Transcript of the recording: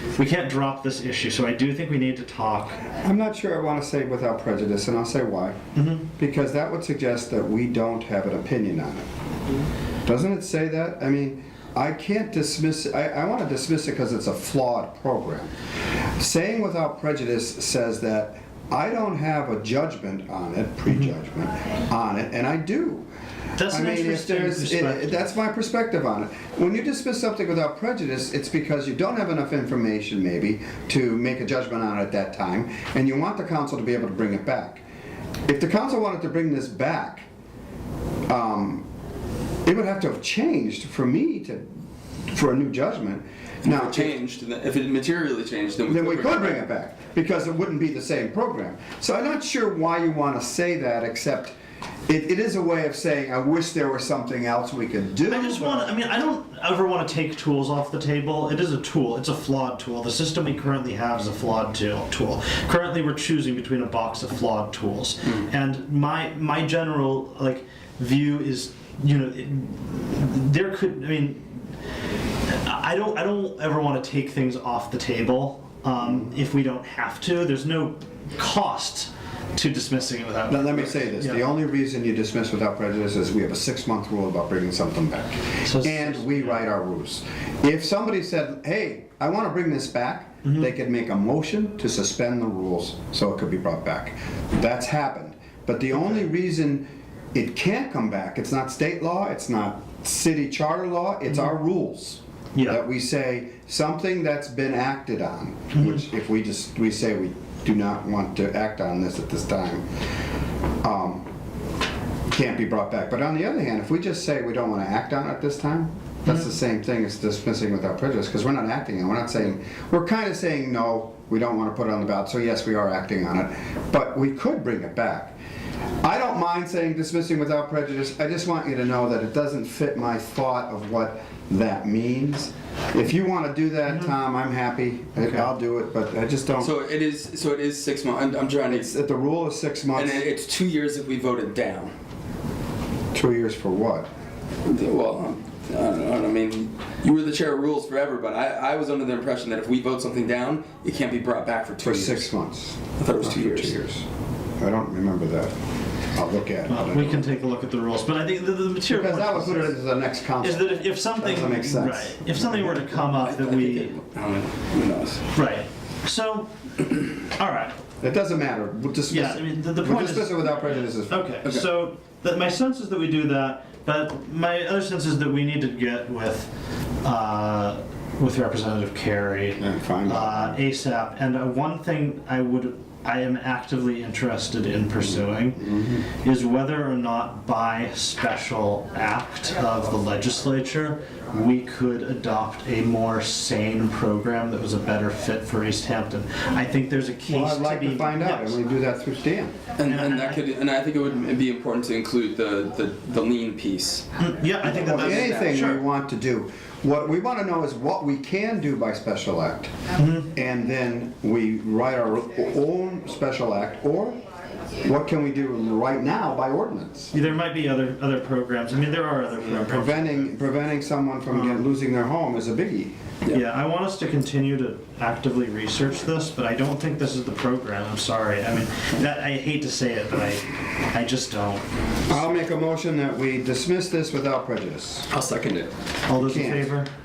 we can't drop this issue. So I do think we need to talk. I'm not sure I want to say without prejudice, and I'll say why. Because that would suggest that we don't have an opinion on it. Doesn't it say that? I mean, I can't dismiss, I, I want to dismiss it because it's a flawed program. Saying without prejudice says that I don't have a judgment on it, prejudgment on it, and I do. That's I an mean, if interesting there's- it- perspective. That's my perspective on it. When you dismiss something without prejudice, it's because you don't have enough information, maybe, to make a judgment on it at that time, and you want the council to be able to bring it back. If the council wanted to bring this back, um, it would have to have changed for me to, for a new judgment. Now, changed, then- if it materially changed, then we then we could could bring it back, because it wouldn't be the same program. So I'm not sure why you want to say that, except it, it is a way of saying, I wish there was something else we could do. I just but- want to, I mean, I don't ever want to take tools off the table. It is a tool, it's a flawed tool. The system we currently have is a flawed tool. tool. Currently, we're choosing between a box of flawed tools. And my, my general, like, view is, you know, it, there could, I mean, I don't I don't ever want to take things off the table um, if we don't have to. There's no cost to dismissing it without. Now, let me say this, the Yeah. only reason you dismiss without prejudice is we have a six-month rule about bringing something back. So- And we write our rules. If somebody said, hey, I want to bring this back, Mm-hmm. they could make a motion to suspend the rules so it could be brought back. That's happened. But the only reason it can't come back, it's not state law, it's not city charter law, it's our rules. Mm-hmm. Yeah. That we say, something that's been acted on, Mm-hmm. which if we just, we say we do not want to act on this at this time, can't be brought back. But on the other hand, if we just say we don't want to act on it this time, that's Mm-hmm. the same thing as dismissing without prejudice, because we're not acting on it. We're not saying, we're kind of saying, no, we don't want to put it on the ballot, so yes, we are acting on it. But we could bring it back. I don't mind saying dismissing without prejudice. I just want you to know that it doesn't fit my thought of what that means. If you want to do that, Tom, I'm happy. I'll do it, but I just don't, Mm-hmm. So it is. So it is six months. I'm, I'm trying to. that the rule is six And months, it- it's two years if we voted down. two years for what? Well, I don't know. I mean, you were the chair of rules forever, but I, I was under the impression that if we vote something down, it can't be brought back for For two years. six months. I thought it was two For years. I don't remember that. I'll look at it. Well, we can take a look at the rules, but I think the, the material Because that would put it point into the next is council. that if, if something Doesn't make sense. right, if something were to come up I that think we it- I don't know. Who knows? right, so all right, It doesn't matter, we'll dismiss Yeah, it. I mean, the- the We'll point is- dismiss it without prejudice. is- okay. So that my sense is that we do that, but my other sense is that we need to get with uh, with Representative Carey. And find out. uh, ASAP. And uh, one thing I would, I am actively interested in pursuing Mm-hmm. is whether or not by special act of the legislature, we could adopt a more sane program that was a better fit for East Hampton. I think there's a case Well, I'd like be, to find out, Yes. and we do that through Dan. And, and that could. And I think it would be important to include the the, the lean piece. yeah, I think that Or that's anything we sure. want to do. What we want to know is what we can do by special act. Mm-hmm. And then we write our own special act, or what can we do right now by ordinance? There might be other other programs. I mean, there are other programs. Preventing, preventing someone from Uh-huh. get- losing their home is a biggie. Yeah, I want us to continue to actively research this, but I don't think this is the program. I'm sorry. I mean, that, I hate to say it, but I, I just don't. I'll make a motion that we dismiss this without prejudice. I'll second it. All those in Can't. favor?